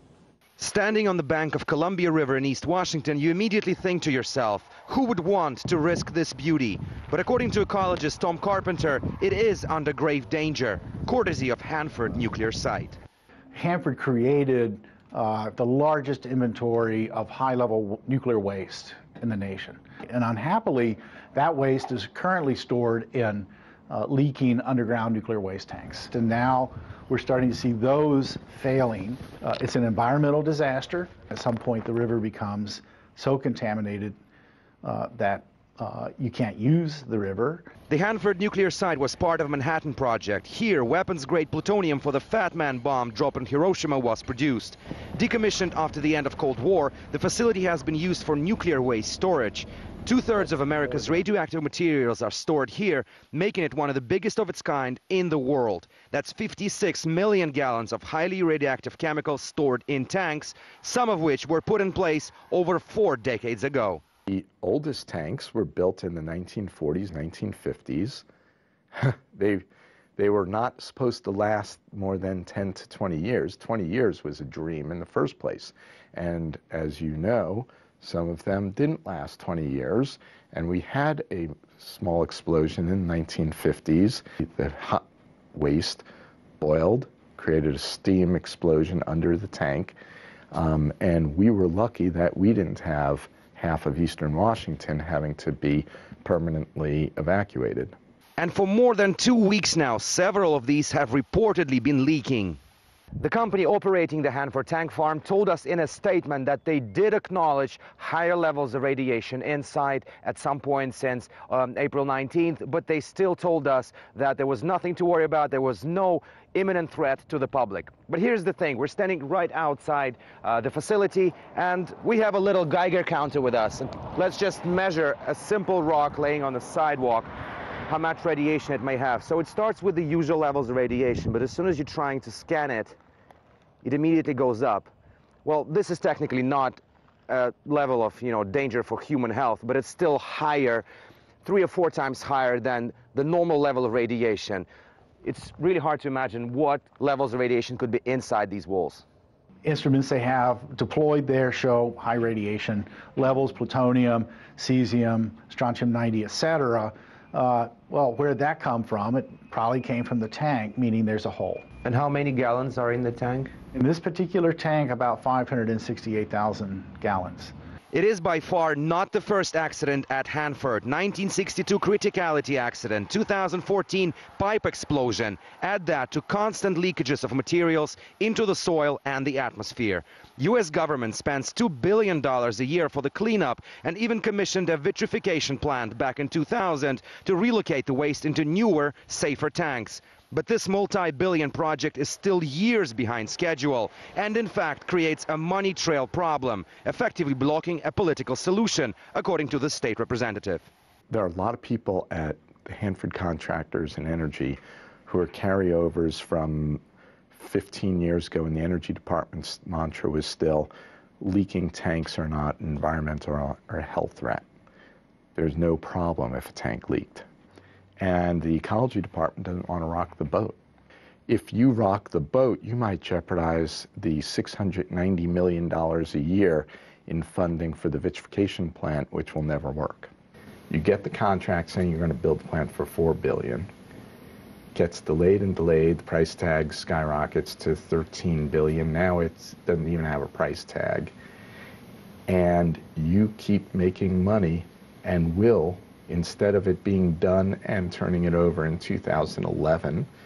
Standing on the bank of Columbia River in East Washington, you immediately think to yourself, who would want to risk this beauty? But according to ecologist Tom Carpenter, it is under grave danger, courtesy of Hanford Nuclear Site. Hanford created uh, the largest inventory of high-level nuclear waste in the nation. And unhappily, that waste is currently stored in uh, leaking underground nuclear waste tanks. And now we're starting to see those failing. Uh, it's an environmental disaster. At some point, the river becomes so contaminated uh, that uh, you can't use the river. The Hanford nuclear site was part of Manhattan Project. Here, weapons-grade plutonium for the Fat Man bomb dropped on Hiroshima was produced. Decommissioned after the end of Cold War, the facility has been used for nuclear waste storage. Two-thirds of America's radioactive materials are stored here, making it one of the biggest of its kind in the world. That's 56 million gallons of highly radioactive chemicals stored in tanks, some of which were put in place over four decades ago. The oldest tanks were built in the 1940s, 1950s. they, they were not supposed to last more than 10 to 20 years. 20 years was a dream in the first place. And as you know, some of them didn't last 20 years. And we had a small explosion in the 1950s. The hot waste boiled, created a steam explosion under the tank. Um, and we were lucky that we didn't have half of eastern Washington having to be permanently evacuated. And for more than two weeks now, several of these have reportedly been leaking. The company operating the Hanford tank farm told us in a statement that they did acknowledge higher levels of radiation inside at some point since um, April 19th, but they still told us that there was nothing to worry about. There was no imminent threat to the public. But here's the thing, we're standing right outside uh, the facility and we have a little Geiger counter with us. And let's just measure a simple rock laying on the sidewalk how much radiation it may have. So it starts with the usual levels of radiation, but as soon as you're trying to scan it, it immediately goes up. Well, this is technically not a level of, you know, danger for human health, but it's still higher, three or four times higher than the normal level of radiation. It's really hard to imagine what levels of radiation could be inside these walls instruments they have deployed there show high radiation levels, plutonium, cesium, strontium-90, et cetera. Uh, well, where did that come from? It probably came from the tank, meaning there's a hole. And how many gallons are in the tank? In this particular tank, about 568,000 gallons. It is by far not the first accident at Hanford. 1962 criticality accident, 2014 pipe explosion. Add that to constant leakages of materials into the soil and the atmosphere. U.S. government spends $2 billion a year for the cleanup and even commissioned a vitrification plant back in 2000 to relocate the waste into newer, safer tanks. But this multi-billion project is still years behind schedule and in fact creates a money trail problem, effectively blocking a political solution, according to the state representative. There are a lot of people at the Hanford Contractors and Energy who are carryovers from 15 years ago when the Energy Department's mantra was still leaking tanks are not an environmental or health threat. There's no problem if a tank leaked and the ecology department doesn't want to rock the boat. If you rock the boat, you might jeopardize the $690 million a year in funding for the vitrification plant, which will never work. You get the contract saying you're going to build the plant for 4 billion. Gets delayed and delayed. The price tag skyrockets to 13 billion. Now it doesn't even have a price tag. And you keep making money and will instead of it being done and turning it over in 2011,